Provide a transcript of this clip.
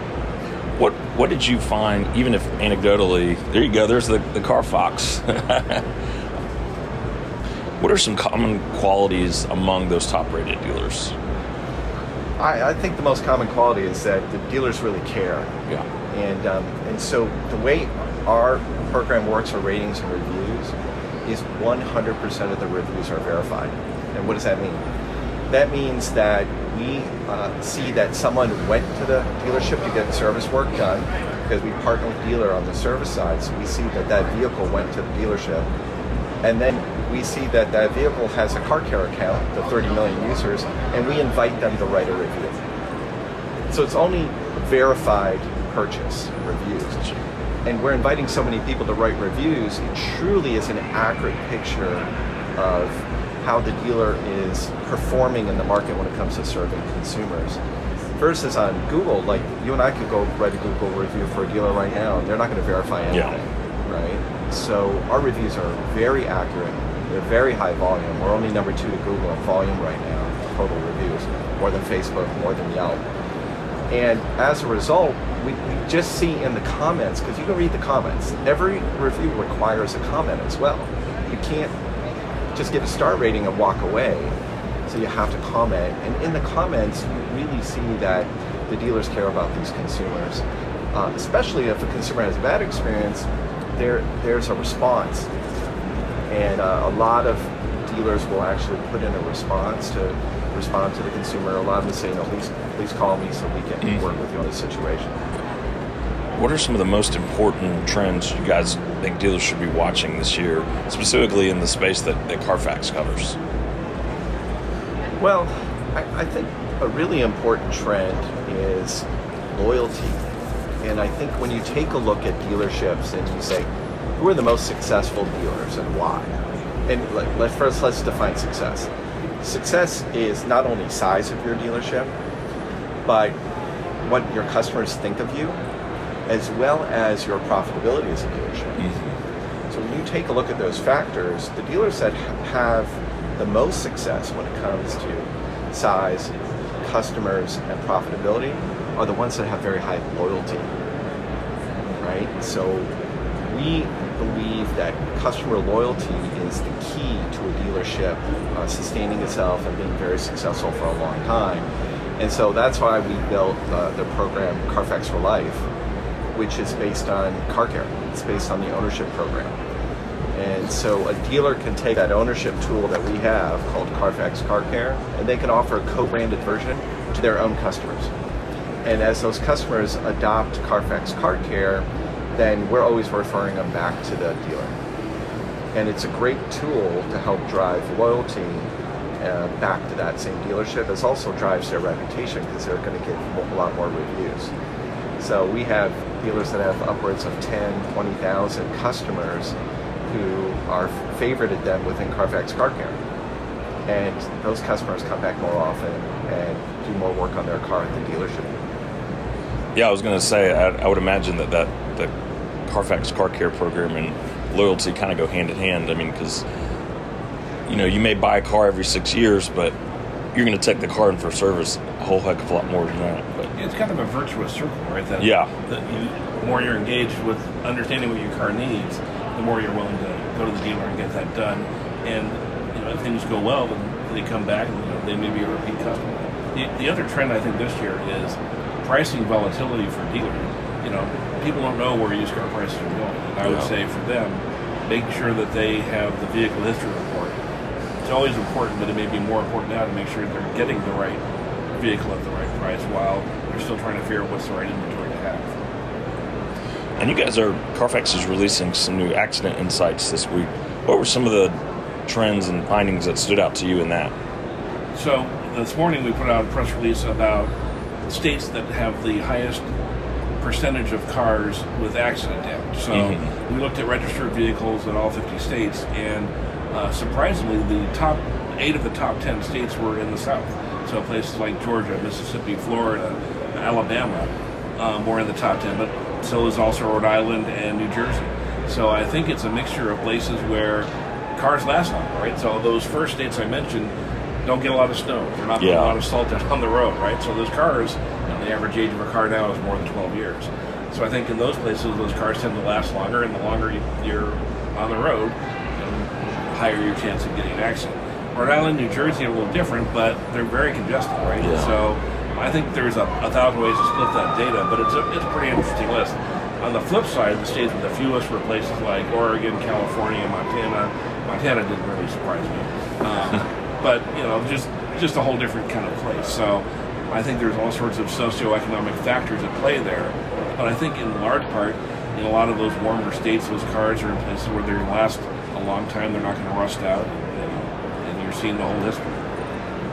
What what did you find, even if anecdotally, there you go, there's the, the Carfax. What are some common qualities among those top rated dealers? I, I, think the most common quality is that the dealers really care. Yeah. And, um, and so the way our program works for ratings and reviews is 100% of the reviews are verified. And what does that mean? That means that we uh, see that someone went to the dealership to get service work done because we partner with dealer on the service side. So we see that that vehicle went to the dealership and then we see that that vehicle has a car care account, the 30 million users, and we invite them to write a review. So it's only verified purchase reviews. And we're inviting so many people to write reviews, it truly is an accurate picture of how the dealer is performing in the market when it comes to serving consumers. Versus on Google, like you and I could go write a Google review for a dealer right now, and they're not going to verify anything, yeah. right? So our reviews are very accurate they're very high volume. We're only number two to Google in volume right now, total reviews, more than Facebook, more than Yelp. And as a result, we, we just see in the comments, because you can read the comments, every review requires a comment as well. You can't just give a star rating and walk away. So you have to comment. And in the comments, you really see that the dealers care about these consumers. Uh, especially if a consumer has a bad experience, there, there's a response and uh, a lot of dealers will actually put in a response to respond to the consumer. A lot of them say, "No, please, please call me so we can mm-hmm. work with you on the situation." What are some of the most important trends you guys think dealers should be watching this year, specifically in the space that, that Carfax covers? Well, I, I think a really important trend is loyalty. And I think when you take a look at dealerships and you say, who are the most successful dealers and why? And let, first let's define success. Success is not only size of your dealership, but what your customers think of you as well as your profitability as a dealership. Mm-hmm. So when you take a look at those factors, the dealers that have the most success when it comes to size, customers, and profitability are the ones that have very high loyalty. Right? So we believe that customer loyalty is the key to a dealership uh, sustaining itself and being very successful for a long time. And so that's why we built uh, the program Carfax for Life, which is based on car care. It's based on the ownership program. And so a dealer can take that ownership tool that we have called Carfax Car Care, and they can offer a co-branded version to their own customers. And as those customers adopt Carfax Car Care, then we're always referring them back to the dealer. And it's a great tool to help drive loyalty uh, back to that same dealership. It also drives their reputation because they're going to get a lot more reviews. So we have dealers that have upwards of 10, 20,000 customers who are favorited them within Carfax Car Care. And those customers come back more often and do more work on their car at the dealership. Yeah, I was going to say, I, I would imagine that, that Carfax Car Care program and loyalty kind of go hand in hand. I mean, because, you know, you may buy a car every six years, but you're going to take the car in for service a whole heck of a lot more than that. But It's kind of a virtuous circle, right? That, Yeah. That you, the more you're engaged with understanding what your car needs, the more you're willing to go to the dealer and get that done. And you know, if things go well, then they come back and you know, they may be a repeat customer. The, the other trend I think this year is pricing volatility for dealers. You know, people don't know where used car prices are going. And I would Yeah. say for them, make sure that they have the vehicle history report. It's always important, but it may be more important now to make sure they're getting the right vehicle at the right price while they're still trying to figure out what's the right inventory to have. And you guys are Carfax is releasing some new accident insights this week. What were some of the trends and findings that stood out to you in that? So this morning we put out a press release about states that have the highest percentage of cars with accident damage. So Mhm. we looked at registered vehicles in all 50 states, and uh, surprisingly, the top eight of the top 10 states were in the South. So places like Georgia, Mississippi, Florida, Alabama um, were in the top 10, but so is also Rhode Island and New Jersey. So I think it's a mixture of places where cars last longer, right? So those first states I mentioned don't get a lot of snow. They're not putting a lot of salt down on the road, right? So those cars, the average age of a car now is more than 12 years. So I think in those places, those cars tend to last longer, and the longer you- you're on the road, the higher your chance of getting an accident. Rhode Island, New Jersey are a little different, but they're very congested, right? Yeah. So I think there's a, a thousand ways to split that data, but it's a, it's a pretty interesting list. On the flip side, the states with the fewest were places like Oregon, California, Montana. Montana didn't really surprise me, um, but you know, just just a whole different kind of place. So I think there's all sorts of socioeconomic factors at play there. But I think in large part, in a lot of those warmer states, those cars are in places where they last a long time. They're not going to rust out, and, and you're seeing the whole history.